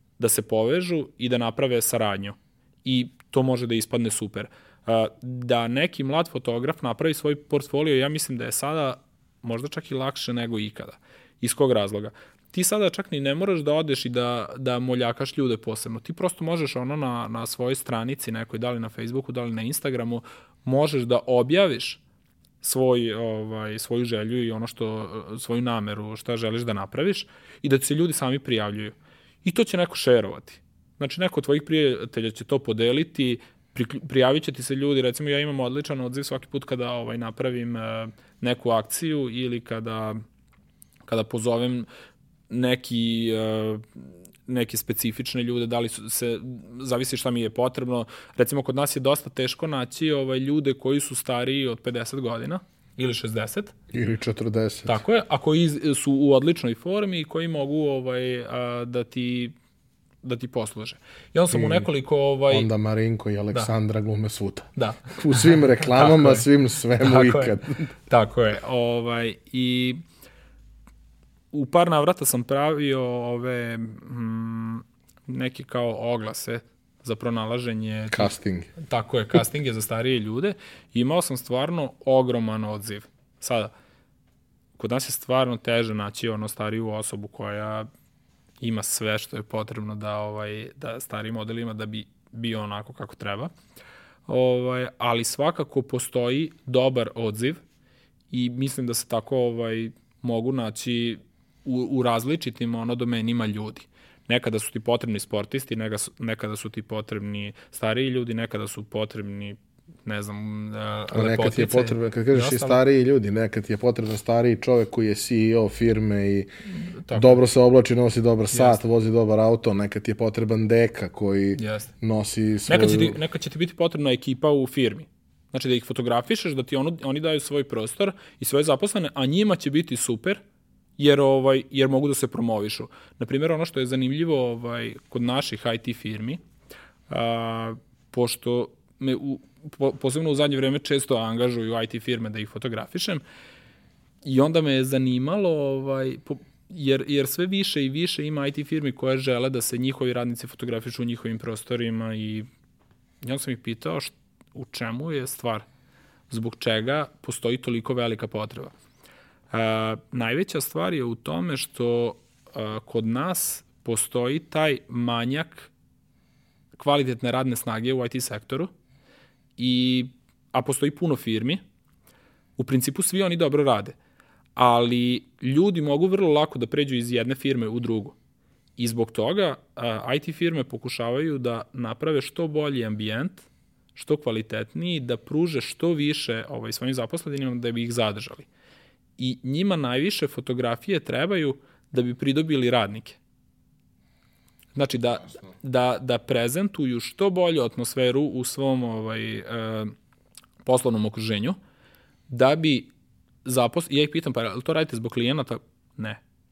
da se povežu i da naprave saradnju. I to može da ispadne super. E, da neki mlad fotograf napravi svoj portfolio, ja mislim da je sada možda čak i lakše nego ikada. Iz kog razloga? Ti sada čak ni ne moraš da odeš i da, da moljakaš ljude posebno. Ti prosto možeš ono na, na svojoj stranici nekoj, da li na Facebooku, da li na Instagramu, možeš da objaviš svoj, ovaj, svoju želju i ono što, svoju nameru, šta želiš da napraviš i da se ljudi sami prijavljuju. I to će neko šerovati. Znači, neko od tvojih prijatelja će to podeliti, pri, prijavit će ti se ljudi, recimo ja imam odličan odziv svaki put kada ovaj, napravim uh, neku akciju ili kada kada pozovem neki uh, neke specifične ljude, da li su se, zavisi šta mi je potrebno. Recimo, kod nas je dosta teško naći ovaj, ljude koji su stariji od 50 godina ili 60. Ili 40. Tako je, a koji su u odličnoj formi i koji mogu ovaj, a, da ti da ti posluže. I onda sam I u nekoliko... Ovaj... Onda Marinko i Aleksandra da. glume svuda. Da. u svim reklamama, svim svemu Tako ikad. Je. Tako je. Ovaj, I u par navrata sam pravio ove mm, neke kao oglase za pronalaženje... Casting. Tako je, casting je za starije ljude. I imao sam stvarno ogroman odziv. Sada, kod nas je stvarno teže naći ono stariju osobu koja ima sve što je potrebno da ovaj da stari model ima da bi bio onako kako treba. Ovaj, ali svakako postoji dobar odziv i mislim da se tako ovaj mogu naći u, u različitim ono domenima ljudi. Nekada su ti potrebni sportisti, nekada su ti potrebni stariji ljudi, nekada su potrebni ne znam, uh, nekad ti je potrebno, kad kažeš i stariji ljudi, nekad ti je potreban stariji čovek koji je CEO firme i Tako. dobro se oblači, nosi dobar sat, Jeste. vozi dobar auto, nekad ti je potreban deka koji Jeste. nosi svoju... Nekad će, ti, nekad će ti biti potrebna ekipa u firmi. Znači da ih fotografišeš, da ti ono, oni daju svoj prostor i svoje zaposlene, a njima će biti super jer ovaj jer mogu da se promovišu. Na primjer ono što je zanimljivo ovaj kod naših IT firmi, a, pošto me u, po, posebno u zadnje vreme često angažuju IT firme da ih fotografišem i onda me je zanimalo ovaj po, jer, jer sve više i više ima IT firmi koje žele da se njihovi radnici fotografišu u njihovim prostorima i ja sam ih pitao št, u čemu je stvar, zbog čega postoji toliko velika potreba. A, najveća stvar je u tome što a, kod nas postoji taj manjak kvalitetne radne snage u IT sektoru, i, a postoji puno firmi, u principu svi oni dobro rade, ali ljudi mogu vrlo lako da pređu iz jedne firme u drugu. I zbog toga a, IT firme pokušavaju da naprave što bolji ambijent, što kvalitetniji, da pruže što više ovaj, svojim zaposlenima da bi ih zadržali. I njima najviše fotografije trebaju da bi pridobili radnike. Znači da, da, da prezentuju što bolju atmosferu u svom ovaj, e, poslovnom okruženju, da bi zaposl... Ja ih pitam, pa to radite zbog klijenata? Ne.